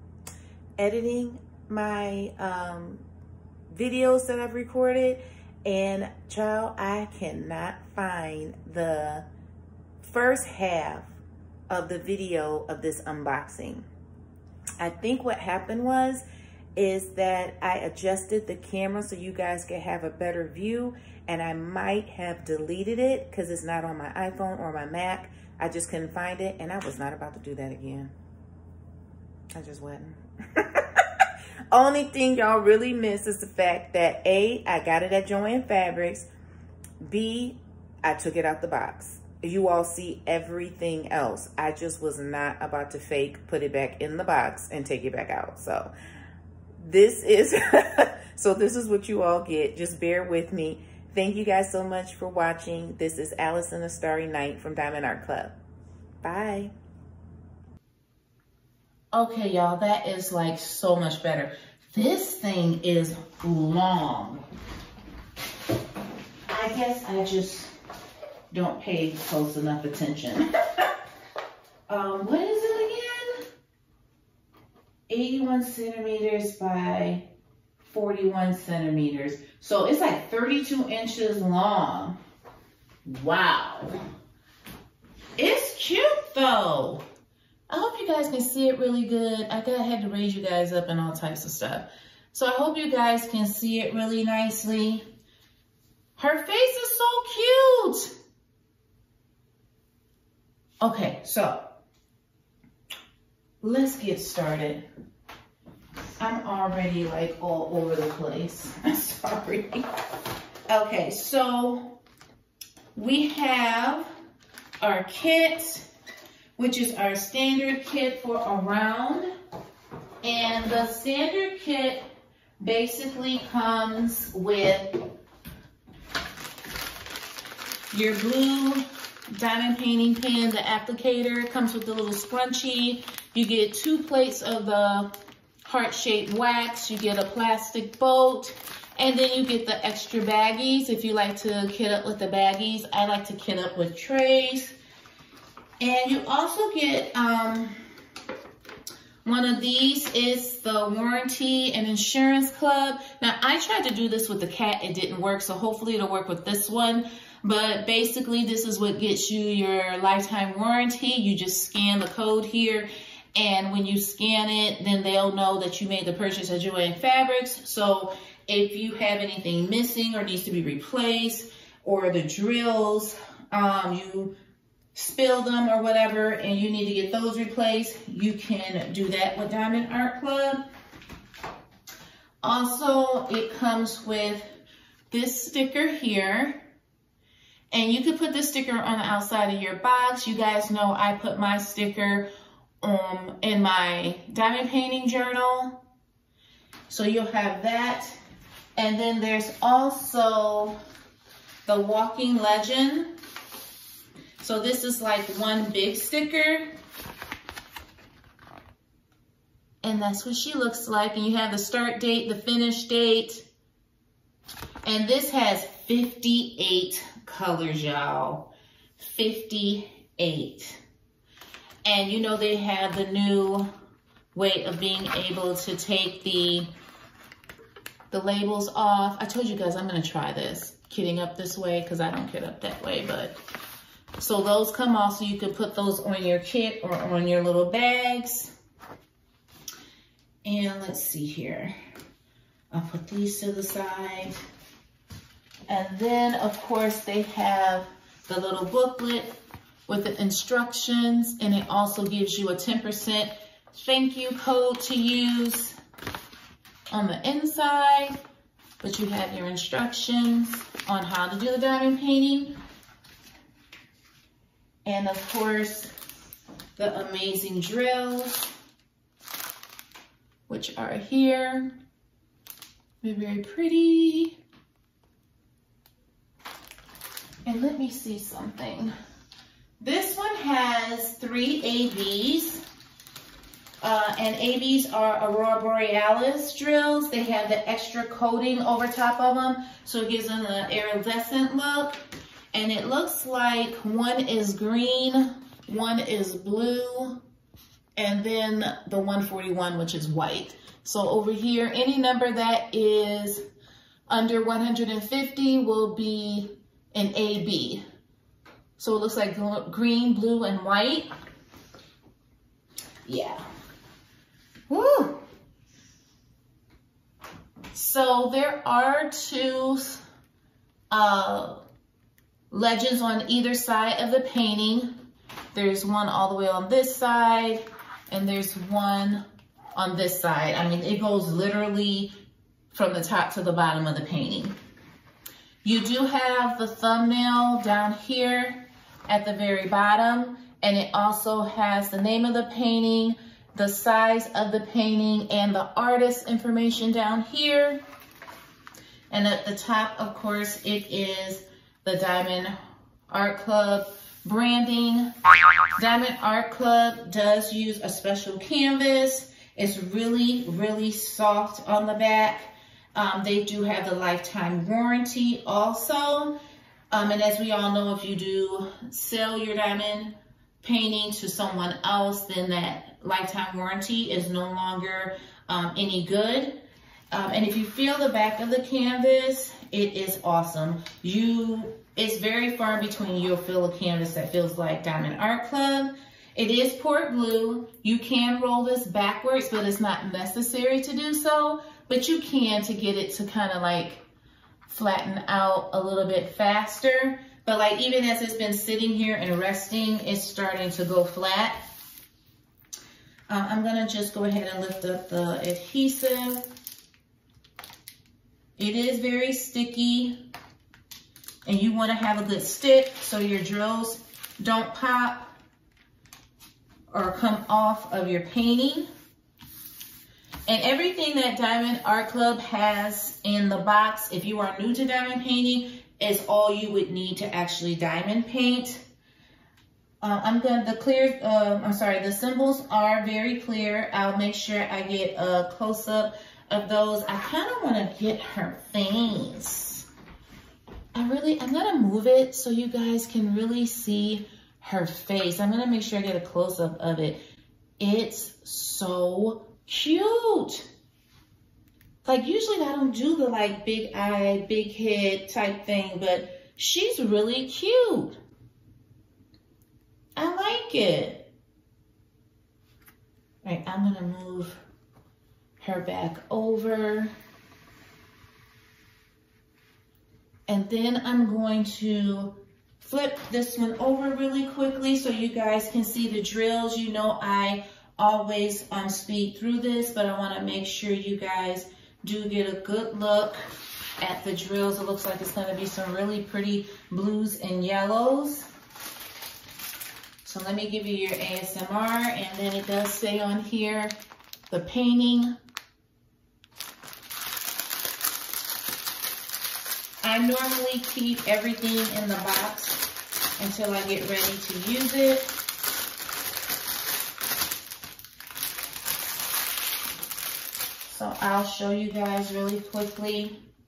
editing my um, videos that I've recorded and child, I cannot find the first half of the video of this unboxing. I think what happened was is that I adjusted the camera so you guys could have a better view and I might have deleted it because it's not on my iPhone or my Mac. I just couldn't find it and I was not about to do that again. I just wasn't. Only thing y'all really miss is the fact that A, I got it at Joann Fabrics. B, I took it out the box. You all see everything else. I just was not about to fake, put it back in the box and take it back out. So this is, so this is what you all get. Just bear with me. Thank you guys so much for watching. This is Alice in a Starry Night from Diamond Art Club. Bye. Okay, y'all, that is like so much better. This thing is long. I guess I just don't pay close enough attention. um, what is it again? 81 centimeters by 41 centimeters. So it's like 32 inches long. Wow. It's cute though. I hope you guys can see it really good. I I had to raise you guys up and all types of stuff. So I hope you guys can see it really nicely. Her face is so cute. Okay, so let's get started. I'm already like all over the place. Sorry. Okay, so we have our kit which is our standard kit for a round. And the standard kit basically comes with your blue diamond painting pen, the applicator comes with a little scrunchie. You get two plates of the heart-shaped wax. You get a plastic boat. And then you get the extra baggies if you like to kit up with the baggies. I like to kit up with trays. And you also get um, one of these is the warranty and insurance club. Now I tried to do this with the cat, it didn't work. So hopefully it'll work with this one. But basically this is what gets you your lifetime warranty. You just scan the code here and when you scan it, then they'll know that you made the purchase at Joann Fabrics. So if you have anything missing or needs to be replaced or the drills, um, you spill them or whatever and you need to get those replaced, you can do that with Diamond Art Club. Also, it comes with this sticker here. And you can put this sticker on the outside of your box. You guys know I put my sticker um, in my diamond painting journal. So you'll have that. And then there's also the walking legend. So this is like one big sticker. And that's what she looks like. And you have the start date, the finish date. And this has 58 colors, y'all. 58. And you know they have the new way of being able to take the the labels off. I told you guys I'm going to try this, kitting up this way because I don't kit up that way, but so those come off so you can put those on your kit or on your little bags. And let's see here. I'll put these to the side. And then of course they have the little booklet with the instructions and it also gives you a 10% thank you code to use on the inside. But you have your instructions on how to do the diamond painting. And of course, the amazing drills, which are here. They're very pretty. And let me see something. This one has three ABs. Uh, and ABs are Aurora Borealis drills. They have the extra coating over top of them, so it gives them an iridescent look. And it looks like one is green, one is blue, and then the 141, which is white. So over here, any number that is under 150 will be an AB. So it looks like green, blue, and white. Yeah. Woo! So there are two uh, legends on either side of the painting. There's one all the way on this side, and there's one on this side. I mean, it goes literally from the top to the bottom of the painting. You do have the thumbnail down here at the very bottom, and it also has the name of the painting, the size of the painting and the artist information down here. And at the top, of course, it is the Diamond Art Club branding. Diamond Art Club does use a special canvas. It's really, really soft on the back. Um, they do have the lifetime warranty also. Um, and as we all know, if you do sell your diamond painting to someone else, then that lifetime warranty is no longer um, any good. Um, and if you feel the back of the canvas, it is awesome. You, it's very far between you'll feel a canvas that feels like Diamond Art Club. It is poured glue. You can roll this backwards, but it's not necessary to do so. But you can to get it to kind of like flatten out a little bit faster. But like even as it's been sitting here and resting, it's starting to go flat. Uh, I'm gonna just go ahead and lift up the adhesive. It is very sticky and you wanna have a good stick so your drills don't pop or come off of your painting. And everything that Diamond Art Club has in the box, if you are new to diamond painting, is all you would need to actually diamond paint. Uh, I'm going to, the clear, uh, I'm sorry, the symbols are very clear. I'll make sure I get a close-up of those. I kind of want to get her face. I really, I'm going to move it so you guys can really see her face. I'm going to make sure I get a close-up of it. It's so cute. Like usually I don't do the like big eye, big head type thing, but she's really cute. I like it. Right, I'm gonna move her back over. And then I'm going to flip this one over really quickly so you guys can see the drills. You know I always um, speed through this, but I wanna make sure you guys do get a good look at the drills. It looks like it's gonna be some really pretty blues and yellows. So let me give you your ASMR and then it does say on here, the painting. I normally keep everything in the box until I get ready to use it. So I'll show you guys really quickly.